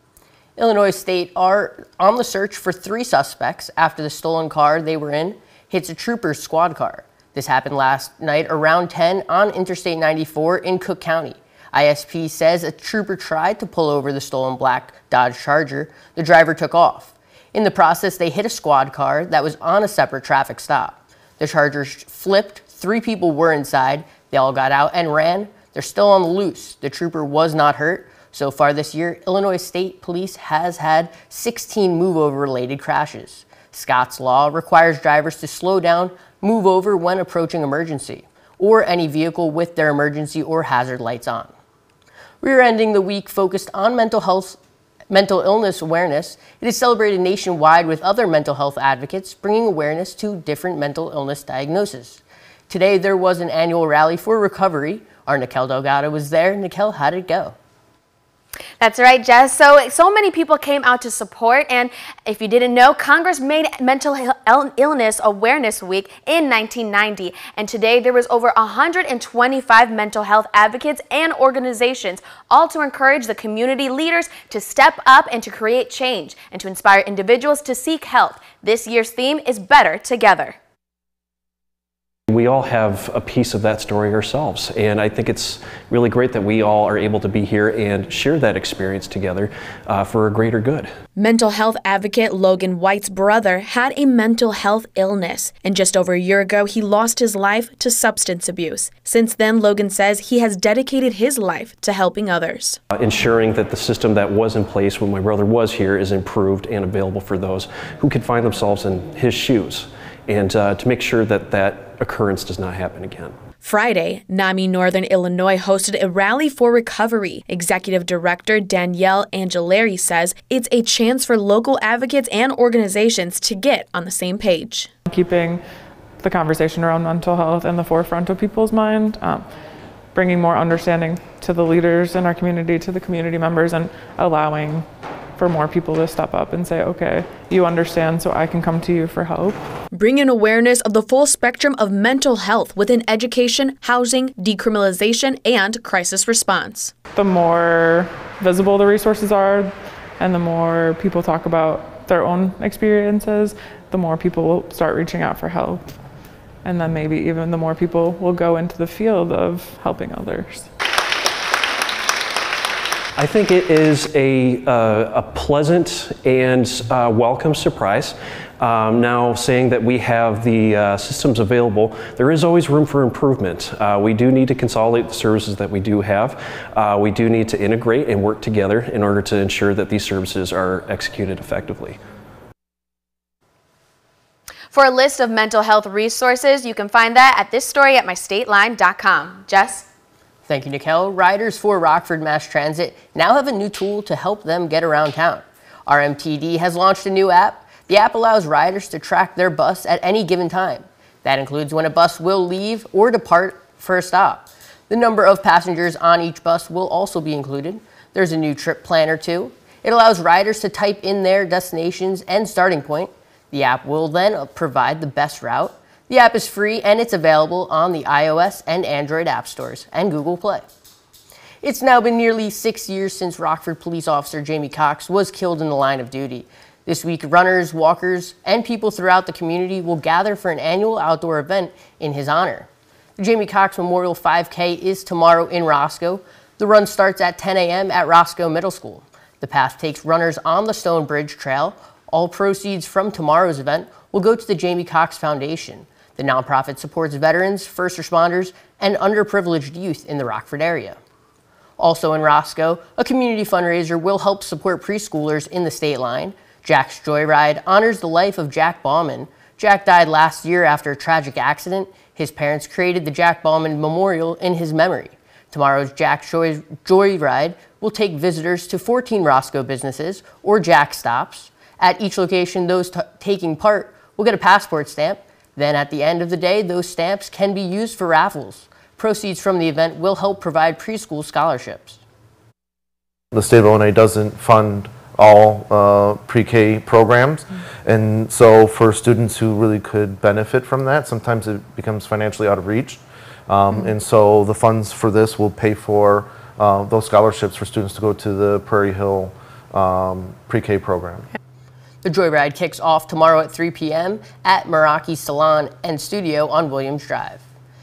Illinois State are on the search for three suspects after the stolen car they were in hits a trooper's squad car. This happened last night around 10 on Interstate 94 in Cook County. ISP says a trooper tried to pull over the stolen black Dodge Charger. The driver took off. In the process, they hit a squad car that was on a separate traffic stop. The Charger flipped, three people were inside, they all got out and ran. They're still on the loose. The trooper was not hurt. So far this year, Illinois State Police has had 16 move over related crashes. Scott's Law requires drivers to slow down, move over when approaching emergency, or any vehicle with their emergency or hazard lights on. We're ending the week focused on mental health mental illness awareness. It is celebrated nationwide with other mental health advocates bringing awareness to different mental illness diagnoses. Today there was an annual rally for recovery. Our Nikel Delgado was there. Nikel, how did it go? That's right, Jess. So, so many people came out to support, and if you didn't know, Congress made Mental Illness Awareness Week in 1990, and today there was over 125 mental health advocates and organizations, all to encourage the community leaders to step up and to create change, and to inspire individuals to seek help. This year's theme is Better Together. We all have a piece of that story ourselves, and I think it's really great that we all are able to be here and share that experience together uh, for a greater good. Mental health advocate Logan White's brother had a mental health illness, and just over a year ago, he lost his life to substance abuse. Since then, Logan says he has dedicated his life to helping others. Uh, ensuring that the system that was in place when my brother was here is improved and available for those who could find themselves in his shoes and uh, to make sure that that occurrence does not happen again. Friday, NAMI Northern Illinois hosted a rally for recovery. Executive Director Danielle Angeleri says it's a chance for local advocates and organizations to get on the same page. Keeping the conversation around mental health in the forefront of people's mind, um, bringing more understanding to the leaders in our community, to the community members, and allowing for more people to step up and say, okay, you understand, so I can come to you for help. Bring an awareness of the full spectrum of mental health within education, housing, decriminalization, and crisis response. The more visible the resources are, and the more people talk about their own experiences, the more people will start reaching out for help. And then maybe even the more people will go into the field of helping others. I think it is a, uh, a pleasant and uh, welcome surprise. Um, now, saying that we have the uh, systems available, there is always room for improvement. Uh, we do need to consolidate the services that we do have. Uh, we do need to integrate and work together in order to ensure that these services are executed effectively. For a list of mental health resources, you can find that at this story at. Jess? Thank you, Nikel. Riders for Rockford Mass Transit now have a new tool to help them get around town. RMTD has launched a new app. The app allows riders to track their bus at any given time. That includes when a bus will leave or depart for a stop. The number of passengers on each bus will also be included. There's a new trip planner too. It allows riders to type in their destinations and starting point. The app will then provide the best route the app is free and it's available on the iOS and Android app stores and Google Play. It's now been nearly six years since Rockford police officer Jamie Cox was killed in the line of duty. This week, runners, walkers, and people throughout the community will gather for an annual outdoor event in his honor. The Jamie Cox Memorial 5K is tomorrow in Roscoe. The run starts at 10 a.m. at Roscoe Middle School. The path takes runners on the Stone Bridge Trail. All proceeds from tomorrow's event will go to the Jamie Cox Foundation. The nonprofit supports veterans, first responders, and underprivileged youth in the Rockford area. Also in Roscoe, a community fundraiser will help support preschoolers in the state line. Jack's Joyride honors the life of Jack Bauman. Jack died last year after a tragic accident. His parents created the Jack Bauman Memorial in his memory. Tomorrow's Jack Joy Joyride will take visitors to 14 Roscoe businesses or Jack stops. At each location, those taking part will get a passport stamp then at the end of the day, those stamps can be used for raffles. Proceeds from the event will help provide preschool scholarships. The state of Illinois doesn't fund all uh, pre-K programs. Mm-hmm. And so for students who really could benefit from that, sometimes it becomes financially out of reach. Um, mm-hmm. And so the funds for this will pay for uh, those scholarships for students to go to the Prairie Hill um, pre-K program. The Joyride kicks off tomorrow at 3 p.m. at Meraki Salon and Studio on Williams Drive.